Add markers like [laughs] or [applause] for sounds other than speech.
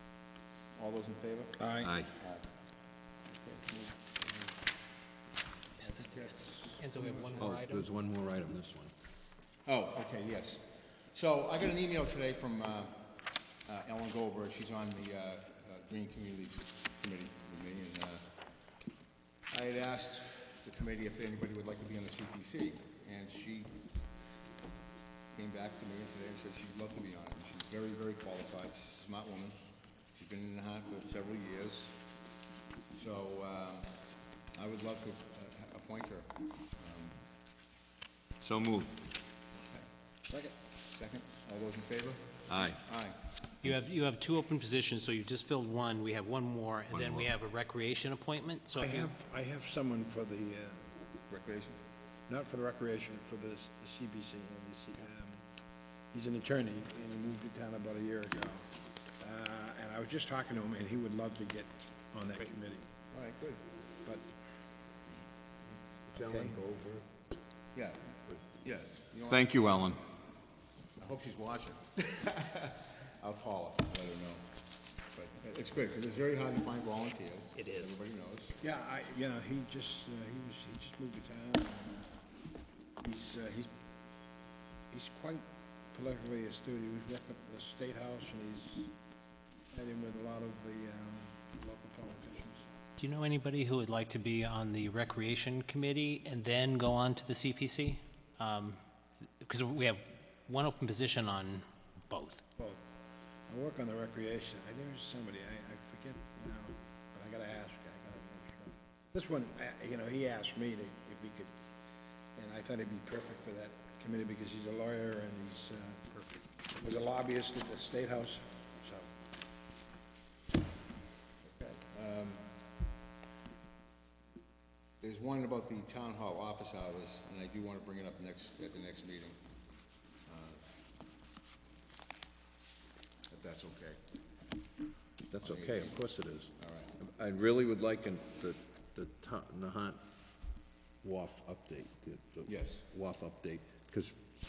All those in favor? Aye. Aye. Okay, it's moved. That's it. And so we have one Oh, more item. there's one more item, this one. Oh, okay, yes. So I got an email today from uh, uh, Ellen Goldberg, she's on the uh, uh, Green Communities Committee with me, and uh, I had asked the committee if anybody would like to be on the CPC, and she came back to me today and said she'd love to be on it. She's very, very qualified, she's a smart woman, she's been in the hunt for several years, so um, I would love to uh, appoint her. Um, So moved. Second. Second. All those in favor? Aye. Aye. You have, you have two open positions, so you've just filled one, we have one more, and then we have a recreation appointment, so I if you... have, I have someone for the, uh, Recreation? not for the recreation, for the, the CBC, you know, the C- um, he's an attorney, and he moved to town about a year ago. Uh, and I was just talking to him, and he would love to get on that committee, All right, good. but Ellen Yeah. Yeah. You know what? Thank you, Ellen. I hope she's watching. [laughs] I'll call her, let her know. But it's good, because it's very hard to find volunteers. It is. Everybody knows. Yeah, I, you know, he just, uh, he was, he just moved to town. and He's, uh, he's, he's quite politically astute. He was rep at the State House and he's met in with a lot of the, um, local politicians. Do you know anybody who would like to be on the Recreation Committee and then go on to the CPC? Because Um, we have one open position on both. Both. I work on the recreation. I, there's somebody, I, I forget now, but I gotta ask, I gotta make sure. This one, I- you know, he asked me to, if he could, and I thought he'd be perfect for that committee because he's a lawyer and he's, uh, perfect. was a lobbyist at the State House, so. Um, There's one about the town hall office hours, and I do want to bring it up next, at the next meeting. Uh, If that's okay. That's okay, of course it is. All right. I really would like an- the, the Ta- Nahant WAF update. the- the Yes. WAF update, because